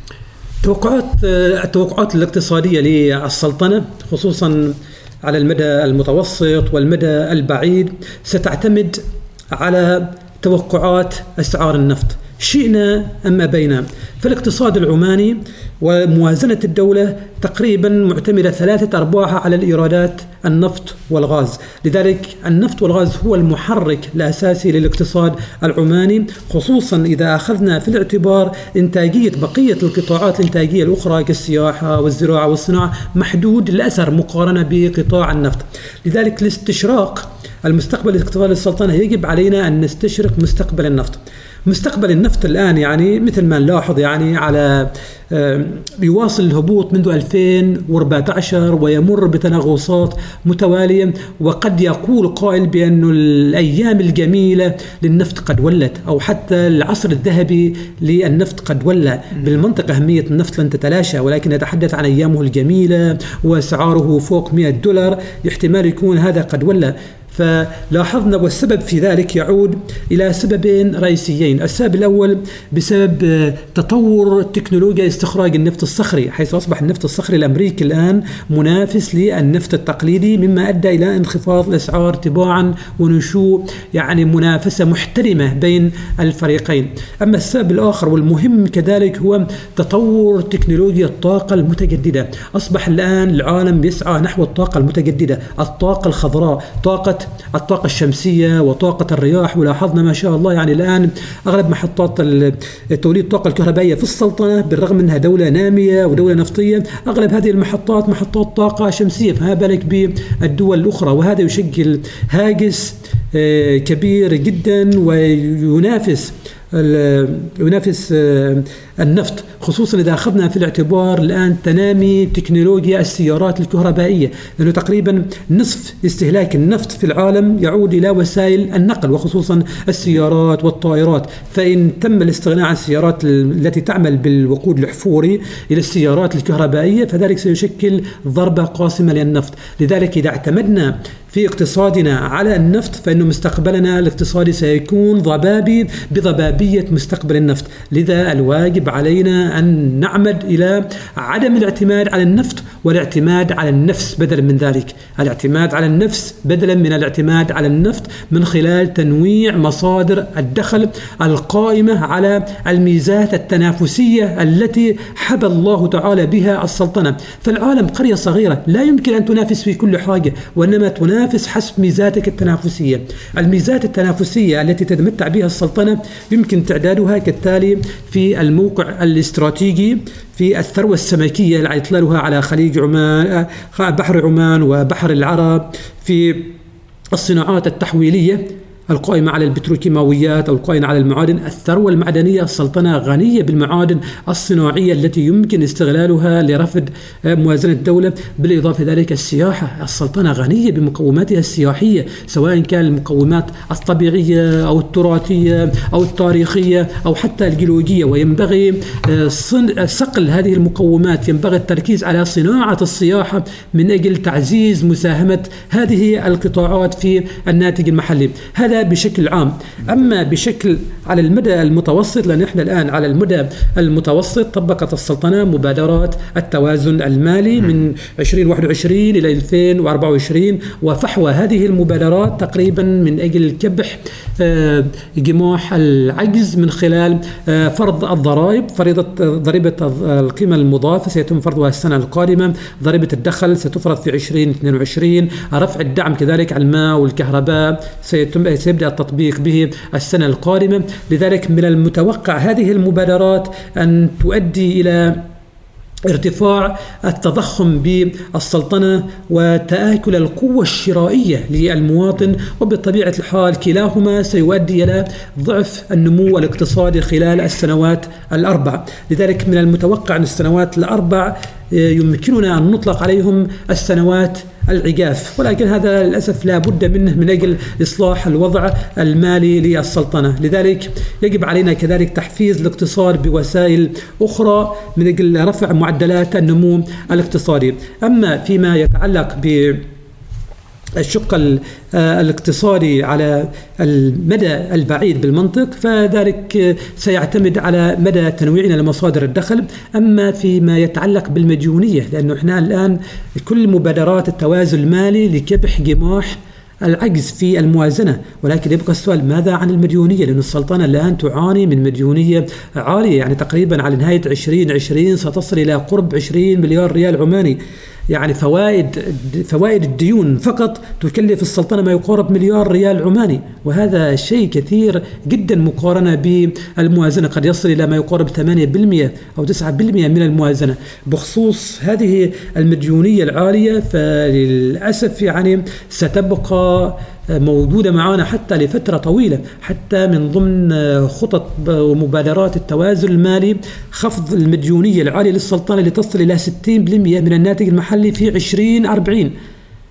توقعات التوقعات الاقتصادية للسلطنة خصوصا على المدى المتوسط والمدى البعيد ستعتمد على توقعات أسعار النفط. شئنا أم ابينا فالاقتصاد العماني وموازنة الدولة تقريبا معتمدة ثلاثة أرباعها على الإيرادات النفط والغاز. لذلك النفط والغاز هو المحرك الأساسي للاقتصاد العماني خصوصا إذا أخذنا في الاعتبار إنتاجية بقية القطاعات الإنتاجية الأخرى كالسياحة والزراعة والصناعة محدود الأثر مقارنة بقطاع النفط. لذلك الاستشراق المستقبل الاقتصادي للسلطنة يجب علينا أن نستشرق مستقبل النفط. مستقبل النفط الآن يعني مثل ما نلاحظ يعني على يواصل الهبوط منذ 2014 ويمر بتنغصات متوالية وقد يقول قائل بأن الأيام الجميلة للنفط قد ولت أو حتى العصر الذهبي للنفط قد ولى. بالمنطق أهمية النفط لن تتلاشى ولكن نتحدث عن أيامه الجميلة وأسعاره فوق 100 دولار احتمال يكون هذا قد ولى. فلاحظنا والسبب في ذلك يعود إلى سببين رئيسيين. السبب الأول بسبب تطور تكنولوجيا استخراج النفط الصخري حيث أصبح النفط الصخري الأمريكي الآن منافس للنفط التقليدي مما أدى إلى انخفاض الأسعار تباعا ونشوء يعني منافسة محترمة بين الفريقين. أما السبب الآخر والمهم كذلك هو تطور تكنولوجيا الطاقة المتجددة. أصبح الآن العالم يسعى نحو الطاقة المتجددة الطاقة الخضراء طاقة الطاقة الشمسية وطاقة الرياح ولاحظنا ما شاء الله يعني الآن أغلب محطات توليد الطاقة الكهربائية في السلطنة بالرغم أنها دولة نامية ودولة نفطية أغلب هذه المحطات محطات طاقة شمسية فما بالك بالدول الأخرى؟ وهذا يشكل هاجس آه، كبير جدا وينافس ينافس آه، النفط خصوصا إذا أخذنا في الاعتبار الآن تنامي تكنولوجيا السيارات الكهربائية لأنه تقريبا نصف استهلاك النفط في العالم يعود إلى وسائل النقل وخصوصا السيارات والطائرات. فإن تم الاستغناء عن السيارات ال- التي تعمل بالوقود الحفوري إلى السيارات الكهربائية فذلك سيشكل ضربة قاسمة للنفط. لذلك إذا اعتمدنا في اقتصادنا على النفط فإنه مستقبلنا الاقتصادي سيكون ضبابي بضبابية مستقبل النفط. لذا الواجب علينا أن نعمد إلى عدم الاعتماد على النفط والاعتماد على النفس بدلا من ذلك. الاعتماد على النفس بدلا من الاعتماد على النفط من خلال تنويع مصادر الدخل القائمة على الميزات التنافسية التي حبى الله تعالى بها السلطنة. فالعالم قرية صغيرة لا يمكن أن تنافس في كل حاجة وإنما تنافس حسب ميزاتك التنافسية. الميزات التنافسية التي تتمتع بها السلطنة يمكن تعدادها كالتالي في الموقع الاستراتيجي في الثروة السمكية اللي إطلالها على خليج عمان بحر عمان وبحر العرب في الصناعات التحويلية. القائمة على البتروكيماويات أو القائمة على المعادن. الثروة المعدنية السلطنة غنية بالمعادن الصناعية التي يمكن استغلالها لرفد آه، موازنة الدولة. بالإضافة ذلك السياحة السلطنة غنية بمقوماتها السياحية سواء كان المقومات الطبيعية أو التراثية أو التاريخية أو حتى الجيولوجية. وينبغي آه، صن- صقل هذه المقومات. ينبغي التركيز على صناعة السياحة من أجل تعزيز مساهمة هذه القطاعات في الناتج المحلي. هذا بشكل عام. أما بشكل على المدى المتوسط لأن إحنا الآن على المدى المتوسط طبقت السلطنة مبادرات التوازن المالي من 2021 إلى 2024 وفحوى هذه المبادرات تقريبا من أجل كبح آه، جماح العجز من خلال آه، فرض الضرائب. فريضة ضريبة القيمة المضافة سيتم فرضها السنة القادمة. ضريبة الدخل ستفرض في 2022 رفع الدعم كذلك على الماء والكهرباء سيتم سيبدأ التطبيق به السنة القادمة. لذلك من المتوقع هذه المبادرات أن تؤدي إلى ارتفاع التضخم بالسلطنة وتآكل القوة الشرائية للمواطن وبطبيعة الحال كلاهما سيؤدي إلى ضعف النمو الاقتصادي خلال السنوات الأربع. لذلك من المتوقع أن السنوات الأربع يمكننا أن نطلق عليهم السنوات العجاف ولكن هذا للأسف لا بد منه من أجل إصلاح الوضع المالي للسلطنة. لذلك يجب علينا كذلك تحفيز الاقتصاد بوسائل أخرى من أجل رفع معدلات النمو الاقتصادي. أما فيما يتعلق ب الشق ال- آه، الاقتصادي على المدى البعيد بالمنطق فذلك سيعتمد على مدى تنويعنا لمصادر الدخل. أما فيما يتعلق بالمديونية لأنه إحنا الآن كل مبادرات التوازن المالي لكبح جماح العجز في الموازنة. ولكن يبقى السؤال ماذا عن المديونية؟ لأن السلطنة الآن تعاني من مديونية عالية يعني تقريبا على نهاية 2020 ستصل إلى قرب 20 مليار ريال عماني. يعني فوائد فوائد الديون فقط تكلف السلطنة ما يقارب مليار ريال عماني وهذا شيء كثير جدا مقارنة بالموازنة. قد يصل إلى ما يقارب 8% أو 9% من الموازنة. بخصوص هذه المديونية العالية فللأسف يعني ستبقى موجودة معنا حتى لفترة طويلة حتى من ضمن خطط ومبادرات التوازن المالي خفض المديونية العالية للسلطنة لتصل إلى 60% من الناتج المحلي في 2040